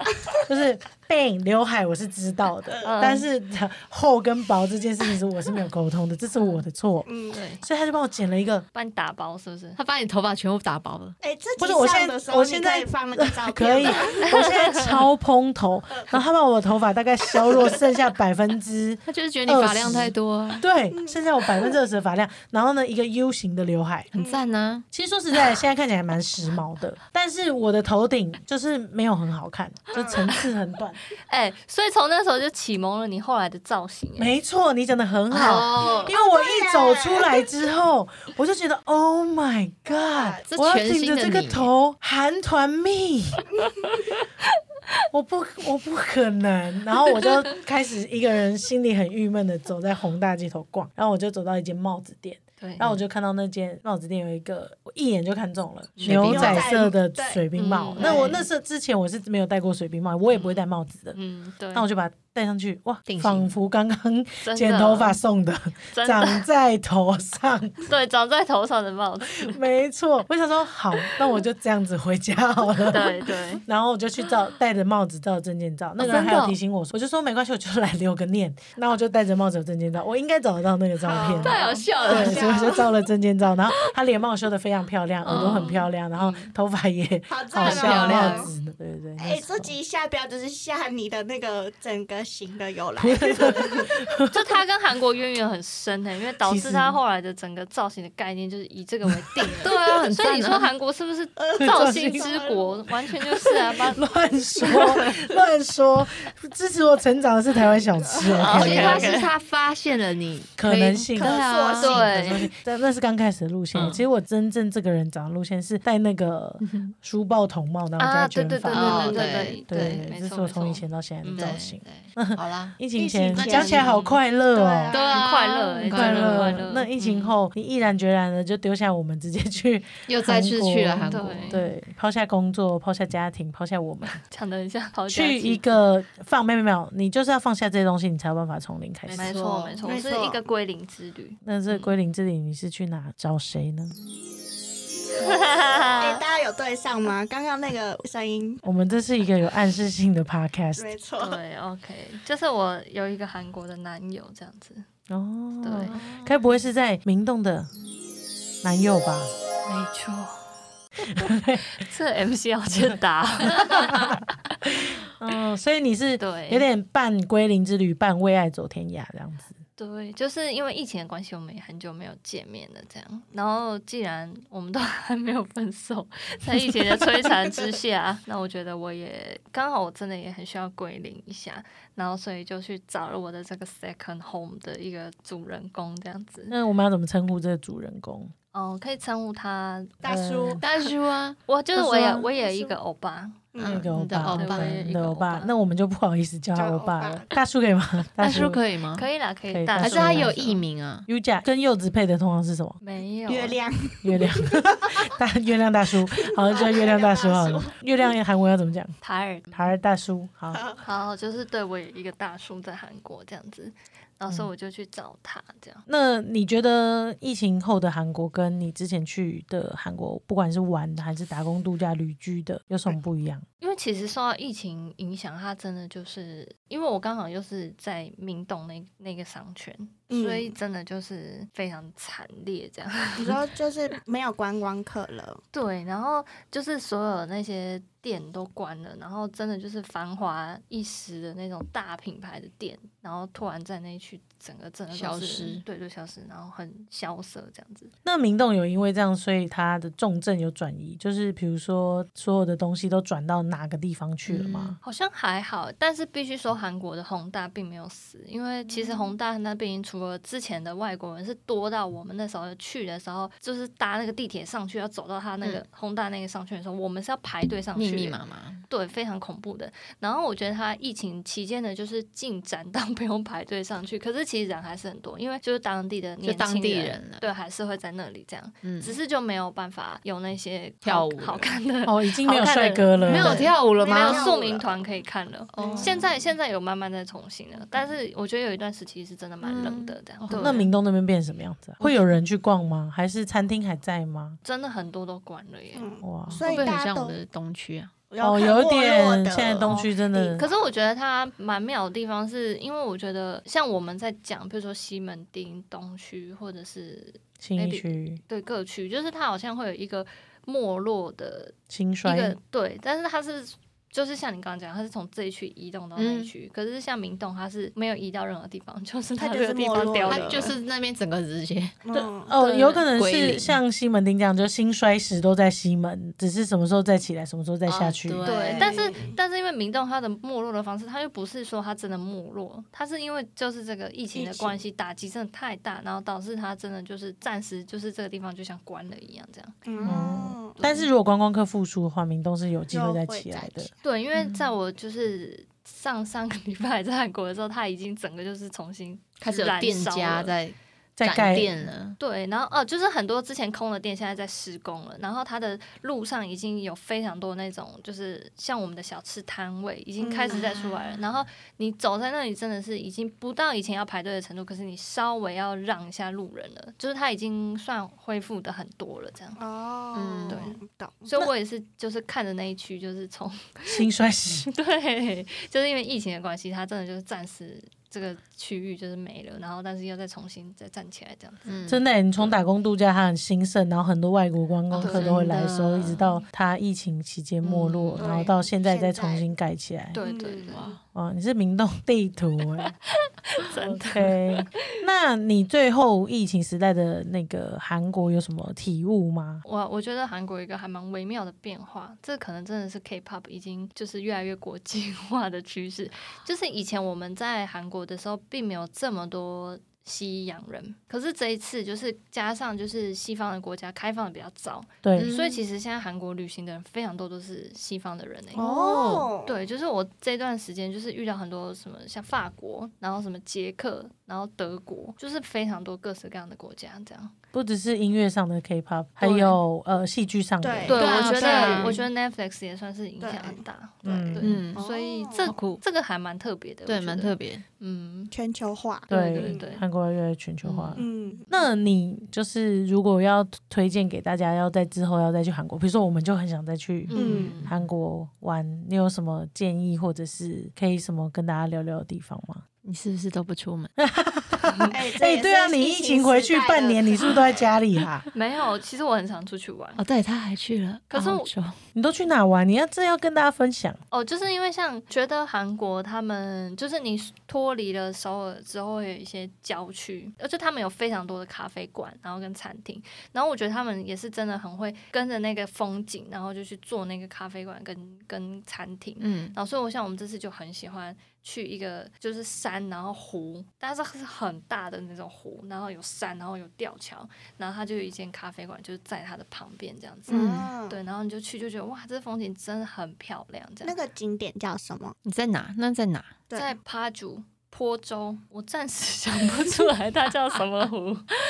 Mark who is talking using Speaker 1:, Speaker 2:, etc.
Speaker 1: 就是 bang 刘海我是知道的，
Speaker 2: 嗯
Speaker 1: 但是厚跟薄这件事情是我是没有沟通的，这是我的错，
Speaker 3: 嗯，
Speaker 2: 对，
Speaker 1: 所以他就帮我剪了一个
Speaker 2: 帮你打包是 不是？
Speaker 4: 他把你头发全部打薄了，
Speaker 3: 哎，这
Speaker 1: 不
Speaker 3: 集
Speaker 1: 是我
Speaker 3: 上
Speaker 1: 现在
Speaker 3: 的时候
Speaker 1: 我
Speaker 3: 你
Speaker 1: 现
Speaker 3: 可
Speaker 1: 在
Speaker 3: 以放那个照片
Speaker 1: 可以，
Speaker 3: 吗
Speaker 1: 我现在超蓬头，然后他把我的头发大概削弱，剩下百分之
Speaker 4: 他就是觉得你发量太多啊，
Speaker 1: 对，剩下我百分之二十的发量，然后呢一个 U 型的刘海。
Speaker 4: 很赞啊呐。
Speaker 1: 其实说实在的，现在看起来蛮时髦的，但是我的头顶就是没有很好看，就层次很短。
Speaker 2: 哎，所以从那时候就启蒙了你后来的造型哎。
Speaker 1: 没错，你讲的很好。
Speaker 4: 哦，
Speaker 1: 因为我一走出来之后，我就觉得 Oh my God！
Speaker 4: 这
Speaker 1: 我要
Speaker 4: 全
Speaker 1: 顶
Speaker 4: 新的
Speaker 1: 着这个
Speaker 4: 你
Speaker 1: 头韩团蜜， 我不我不可能。然后我就开始一个人心里很郁闷的走在宏大街头逛，然后我就走到一间帽子店，
Speaker 2: 对
Speaker 1: 然，后我就看到那间帽子店有一个，我一眼就看中了
Speaker 4: 水冰帽
Speaker 1: 牛仔色的
Speaker 3: 对
Speaker 1: 水冰帽。
Speaker 2: 嗯
Speaker 1: 那我
Speaker 4: 对
Speaker 1: 那时候之前我是没有戴过水冰帽，我也不会戴帽子的。
Speaker 2: 嗯，对，
Speaker 1: 那我就把它戴上去，哇
Speaker 4: 定，型
Speaker 1: 仿佛刚刚
Speaker 2: 真的
Speaker 1: 剪头发送的，
Speaker 2: 真的
Speaker 1: 长在头上。
Speaker 2: 对长在头上的 帽子，
Speaker 1: 没错，我想说好，那我就这样子回家好 了。
Speaker 2: 对对，
Speaker 1: 然后我就去照戴着帽子照证件照，那个
Speaker 2: 哦
Speaker 1: 人
Speaker 2: 真
Speaker 1: 还
Speaker 2: 的哦
Speaker 1: 有提醒我说，我就说没关系，我就来留个念。那我就戴着帽子有证件照，我应该找得到那个照片。
Speaker 3: 好
Speaker 4: 太 好笑
Speaker 1: 对，
Speaker 4: 了，
Speaker 1: 所以我就照了证件照，然后她连帽修的非常漂亮，耳朵很漂亮，然后头发也
Speaker 3: 好
Speaker 1: 好
Speaker 3: 赞
Speaker 1: 笑，
Speaker 4: 漂
Speaker 3: 哦
Speaker 4: 亮
Speaker 1: 帽！子，对对对。
Speaker 3: 哎，
Speaker 1: 那时候
Speaker 3: 这集下标就是下你的那个整个行的 由来。
Speaker 2: 就他跟韩国渊源很深欸的、因为导致他后来的整个造型的概念就是以这个为定 的。
Speaker 4: 对啊很
Speaker 2: 所
Speaker 4: 赞啊
Speaker 2: 以你说韩国是不是造型之 国？完全就是啊，把
Speaker 1: 乱说乱说，支持我成长的是台湾小吃
Speaker 4: 而且
Speaker 1: ，OK，
Speaker 4: 他是他发现了你
Speaker 1: 可
Speaker 4: 以
Speaker 1: 能性
Speaker 4: 对啊，
Speaker 3: 可塑 性
Speaker 2: 对，
Speaker 1: 但那是刚开始的路线。
Speaker 4: 嗯
Speaker 1: 其实我真正这个人长的路线是戴那 个书报筒帽，然后
Speaker 2: 啊，
Speaker 1: 加
Speaker 2: 对
Speaker 1: 卷
Speaker 2: 对对
Speaker 1: 发
Speaker 4: 哦
Speaker 2: 对。对对，
Speaker 1: 对，
Speaker 2: 没
Speaker 1: 这是
Speaker 2: 错
Speaker 1: 我
Speaker 2: 没
Speaker 1: 从以
Speaker 2: 错，
Speaker 1: 前到现在的
Speaker 2: 嗯
Speaker 1: 造
Speaker 4: 对
Speaker 1: 型。，
Speaker 4: 对，好啦
Speaker 1: 疫情
Speaker 3: 疫
Speaker 1: 前
Speaker 3: 情前
Speaker 1: 讲起来好快乐
Speaker 3: 对
Speaker 1: 哦
Speaker 3: 啊。
Speaker 4: 啊
Speaker 2: 很快乐欸
Speaker 4: 很
Speaker 1: 快
Speaker 2: 真的很
Speaker 1: 乐
Speaker 2: 快乐嗯
Speaker 1: 那疫情后，你毅然决然的就丢下我们，直接去
Speaker 4: 又再次去了韩国，
Speaker 2: 对
Speaker 1: 对，抛下工作，抛下家庭，抛下我们，
Speaker 2: 讲的很像好假
Speaker 1: 去
Speaker 2: 期
Speaker 1: 一个放没有没有，你就是要放下这些东西，你才有办法从零开始。
Speaker 2: 没错嗯没错，
Speaker 3: 没
Speaker 2: 是
Speaker 3: 错
Speaker 2: 一个归零之旅。
Speaker 1: 那这归零之旅，你是去哪找谁呢？啊
Speaker 3: 哎、大家有对上吗？刚刚那个声音，
Speaker 1: 我们这是一个有暗示性的 podcast
Speaker 3: 没错，
Speaker 2: 对，OK，就是我有一个韩国的男友这样子，
Speaker 1: 哦。
Speaker 2: 对，，
Speaker 1: 该不会是在明洞的男友吧？
Speaker 2: 没错。 这 MC 要去打，
Speaker 1: 嗯，所以你是
Speaker 2: 对
Speaker 1: 有点半归零之旅，半为爱走天涯这样子。
Speaker 2: 对，就是因为疫情的关系，我们也很久没有见面了，这样。然后既然我们都 还没有分手，在疫情的摧残之下， 那我觉得我也刚好，我真的也很需要归零一下，然后所以就去找了我的这个 second home 的一个主人公这样子。
Speaker 1: 那我们要怎么称呼这个主人公？
Speaker 2: 哦，可以称呼他，
Speaker 3: 大叔，
Speaker 4: 大叔啊，
Speaker 2: 我就是
Speaker 1: 他
Speaker 2: 我也
Speaker 1: 说
Speaker 2: 我也
Speaker 3: 叔
Speaker 2: 一个欧巴，
Speaker 1: 那
Speaker 3: 嗯，
Speaker 1: 个欧
Speaker 4: 你的
Speaker 1: 巴，
Speaker 4: 欧巴
Speaker 1: 对你
Speaker 2: 一个
Speaker 1: 的欧
Speaker 2: 欧
Speaker 1: 巴
Speaker 2: 巴。
Speaker 1: 那我们就不好意思叫他
Speaker 3: 叫
Speaker 1: 欧
Speaker 3: 欧
Speaker 1: 巴
Speaker 3: 巴
Speaker 1: 了。大叔可以吗？
Speaker 4: 大叔嗯可以吗？
Speaker 2: 可以啦，可
Speaker 1: 可以
Speaker 2: 以
Speaker 1: 大
Speaker 2: 大
Speaker 4: 还是
Speaker 1: 叔
Speaker 2: 叔
Speaker 4: 他
Speaker 2: 大
Speaker 4: 有
Speaker 2: 叔
Speaker 4: 艺名啊？
Speaker 1: y u j a 跟柚子配的通常是什么？
Speaker 2: 没有啊
Speaker 3: 月亮，
Speaker 1: 月亮，大月亮大叔，好叫月亮大叔好了。月亮韩文要怎么讲？
Speaker 2: 塔尔
Speaker 1: 塔儿大叔，好，
Speaker 2: 然后就是对我有一个大叔在韩国这样子，然后所以我就去找他这样。
Speaker 1: 那你觉得疫情后的韩国跟你之前去的韩国，不管是玩的还是打工度假旅居的，有什么不一样？
Speaker 2: 因为其实受到疫情影响，他真的就是因为我刚好又是在明洞那那个商圈，
Speaker 3: 嗯
Speaker 2: 所以真的就是非常惨烈这样。
Speaker 3: 你说就是没有观光客了，
Speaker 2: 对，然后就是所有那些店都关了，然后真的就是繁华一时的那种大品牌的店，然后突然在那一区整个真的都
Speaker 4: 消
Speaker 2: 是
Speaker 4: 失
Speaker 2: 对，就消失，然后很萧瑟这样子。
Speaker 1: 那明洞有因为这样，所以他的重症有转移，就是比如说所有的东西都转到哪个地方去了吗？
Speaker 2: 好像还好，但是必须说韩国的宏大并没有死，因为其实
Speaker 4: 嗯
Speaker 2: 宏大那边除了之前的外国人是多到我们那时候去的时候，就是搭那个地铁上去要走到他那个
Speaker 4: 嗯
Speaker 2: 宏大那个商圈的时候，我们是要排队上去
Speaker 4: 密
Speaker 2: 的，
Speaker 4: 密麻麻，
Speaker 2: 对，非常恐怖的。然后我觉得他疫情期间呢，就是进展到 不用排队上去，可是其实人还是很多，因为就是当地的
Speaker 4: 就
Speaker 2: 年轻
Speaker 4: 当地人了。
Speaker 2: 对，还是会在那里这样，
Speaker 4: 嗯，
Speaker 2: 只是就没有办法有那些
Speaker 4: 跳
Speaker 2: 好
Speaker 4: 舞
Speaker 2: 好看的
Speaker 3: 嗯
Speaker 1: 哦，已经没有帅哥了，
Speaker 4: 没有
Speaker 2: 对
Speaker 4: 跳舞了
Speaker 2: 没有
Speaker 4: 吗？
Speaker 2: 宿命团可以看了。
Speaker 4: 哦
Speaker 2: 现在现在有慢慢在重新了，但是我觉得有一段时期是真的蛮冷
Speaker 3: 嗯
Speaker 2: 的，这样。
Speaker 3: 哦
Speaker 2: 对
Speaker 1: 那明洞那边变什么样子啊、会有人去逛吗？还是餐厅还在吗？
Speaker 2: 真的很多都关了耶。
Speaker 3: 嗯，
Speaker 1: 哇，
Speaker 3: 所
Speaker 4: 会
Speaker 3: 以
Speaker 4: 不会很
Speaker 3: 大家
Speaker 4: 像
Speaker 3: 都
Speaker 4: 我们的东区啊？
Speaker 1: 哦，
Speaker 3: 看
Speaker 1: 有
Speaker 3: 没
Speaker 1: 点，
Speaker 3: 的
Speaker 1: 现在东区真的，
Speaker 2: 可是我觉得它蛮妙的地方是，因为我觉得像我们在讲，比如说西门町东区或者是
Speaker 1: 新一
Speaker 2: maybe
Speaker 1: 区
Speaker 2: 对各区，就是它好像会有一个没落的
Speaker 1: 兴
Speaker 2: 一
Speaker 1: 衰
Speaker 2: 个对，但是它是就是像你刚刚讲，它是从这一区移动到那一区，可是像明洞它是没有移到任何地方，就是
Speaker 3: 它嗯就
Speaker 2: 这
Speaker 3: 是
Speaker 2: 个地
Speaker 3: 没
Speaker 2: 方
Speaker 3: 落
Speaker 2: 掉
Speaker 3: 了
Speaker 2: 了
Speaker 4: 他，就是那边整个直接
Speaker 3: 嗯，
Speaker 1: 哦，
Speaker 2: 对
Speaker 1: 有可能
Speaker 4: 归
Speaker 1: 是
Speaker 4: 零
Speaker 1: 像西门町这样，就兴衰时都在西门，只是什么时候再起来，什么时候再下
Speaker 4: 啊
Speaker 1: 去。
Speaker 4: 对
Speaker 2: 对，但是但是因为明洞它的没落的方式，它又不是说它真的没落，它是因为就是这个疫情的关系，打击真的太大，然后导致它真的就是暂时就是这个地方就像关了一样这样。
Speaker 3: 嗯，
Speaker 1: 但是如果观光客复苏的话，明洞是有机会
Speaker 3: 就
Speaker 1: 再
Speaker 3: 会
Speaker 1: 起
Speaker 3: 再
Speaker 1: 来的
Speaker 3: 起。
Speaker 2: 对，因为在我就是上上个礼拜在韩国的时候，它已经整个就是重新
Speaker 4: 开始有
Speaker 2: 燃
Speaker 4: 店
Speaker 2: 烧
Speaker 4: 家
Speaker 2: 了
Speaker 4: 在
Speaker 1: 再
Speaker 4: 展
Speaker 1: 盖
Speaker 4: 店了，
Speaker 2: 对，然后哦，就是很多之前空的店现在在施工了，然后它的路上已经有非常多那种，就是像我们的小吃摊位已经开始在出来了。然后你走在那里，真的是已经不到以前要排队的程度，可是你稍微要让一下路人了，就是它已经算恢复的很多了，这样。
Speaker 3: 哦，
Speaker 4: 嗯
Speaker 3: 对，懂，
Speaker 2: 所以我也是，就是看着那一区，就是从
Speaker 1: 兴衰时
Speaker 2: 嗯 对，就是因为疫情的关系，它真的就是暂时。这个区域就是没了，然后但是要再重新再站起来这样子。
Speaker 4: 嗯
Speaker 1: 真的耶，欸你从打工度假它很兴盛，然后很多外国观光客都会来
Speaker 2: 哦
Speaker 1: 收，
Speaker 2: 真
Speaker 1: 一
Speaker 2: 的
Speaker 1: 直到它疫情期间没落，
Speaker 2: 嗯
Speaker 3: 对
Speaker 1: 然后到现在
Speaker 3: 现
Speaker 1: 再
Speaker 3: 在
Speaker 1: 重新盖起来。
Speaker 2: 对
Speaker 3: 嗯
Speaker 2: 对对，
Speaker 4: 哇
Speaker 1: 哇，你是明洞地图哎
Speaker 2: 真的。
Speaker 1: ，OK。那你最后疫情时代的那个韩国有什么体悟吗？
Speaker 2: 我我觉得韩国有一个还蛮微妙的变化，这可能真的是 K-pop 已经就是越来越国际 化的趋势。就是以前我们在韩国的时候，并没有这么多西洋人，可是这一次就是加上就是西方的国家开放的比较早，
Speaker 1: 对，
Speaker 4: 嗯
Speaker 2: 所以其实现在韩国旅行的人非常多都是西方的人诶、
Speaker 3: 哦，，
Speaker 2: 对，就是我这段时间就是遇到很多什么像法国，然后什么捷克，然后德国，就是非常多各式各样的国家这样。
Speaker 1: 不只是音乐上的 K-pop，还
Speaker 2: 对
Speaker 1: 有呃戏剧上的。
Speaker 3: 对
Speaker 2: 对，
Speaker 4: 啊
Speaker 2: 我觉
Speaker 4: 对
Speaker 2: 得
Speaker 4: 啊
Speaker 2: 我觉得 Netflix 也算是影响很大，对
Speaker 1: 嗯
Speaker 2: 对，
Speaker 4: 嗯
Speaker 2: 所以
Speaker 3: 哦
Speaker 2: 这
Speaker 4: 好酷
Speaker 2: 这个还蛮特别的，我
Speaker 4: 对，
Speaker 2: 觉
Speaker 4: 蛮
Speaker 2: 得
Speaker 4: 特，别。
Speaker 2: 嗯，
Speaker 3: 全球化，
Speaker 2: 对
Speaker 1: 对
Speaker 2: 对对
Speaker 1: 韩国越来越全球化了。
Speaker 3: 嗯，
Speaker 1: 那你就是如果要推荐给大家，要在之后要再去韩国，比如说我们就很想再去
Speaker 2: 嗯
Speaker 1: 韩国玩，你有什么建议或者是可以什么跟大家聊聊的地方吗？
Speaker 4: 你是不是都不出门？
Speaker 3: 哎
Speaker 1: 哎、对啊，你疫情回去半，年，你是不是都在家里 啊？
Speaker 2: 没有，其实我很常出去玩
Speaker 4: 哦，对，他还去了
Speaker 2: 可是我
Speaker 4: 澳洲。
Speaker 1: 你都去哪玩？你要这要跟大家分享。
Speaker 2: 哦，就是因为像觉得韩国他们就是你脱离了首尔之后，有一些郊区，而且他们有非常多的咖啡馆，然后跟餐厅，然后我觉得他们也是真的很会跟着那个风景，然后就去做那个咖啡馆跟跟餐厅，
Speaker 4: 嗯，
Speaker 2: 然后所以我像我们这次就很喜欢去一个就是山，然后湖，但是是很大的那种湖，然后有山，然后有吊桥，然后它就有一间咖啡馆，就是在它的旁边这样子。
Speaker 4: 嗯
Speaker 3: 嗯，
Speaker 2: 对，然后你就去就觉得哇，这风景真的很漂亮，这样。
Speaker 3: 那个景点叫什么？
Speaker 4: 你在哪？那在哪？
Speaker 3: 对
Speaker 2: 在趴竹坡州，我暂时 想不出来它叫什么 湖。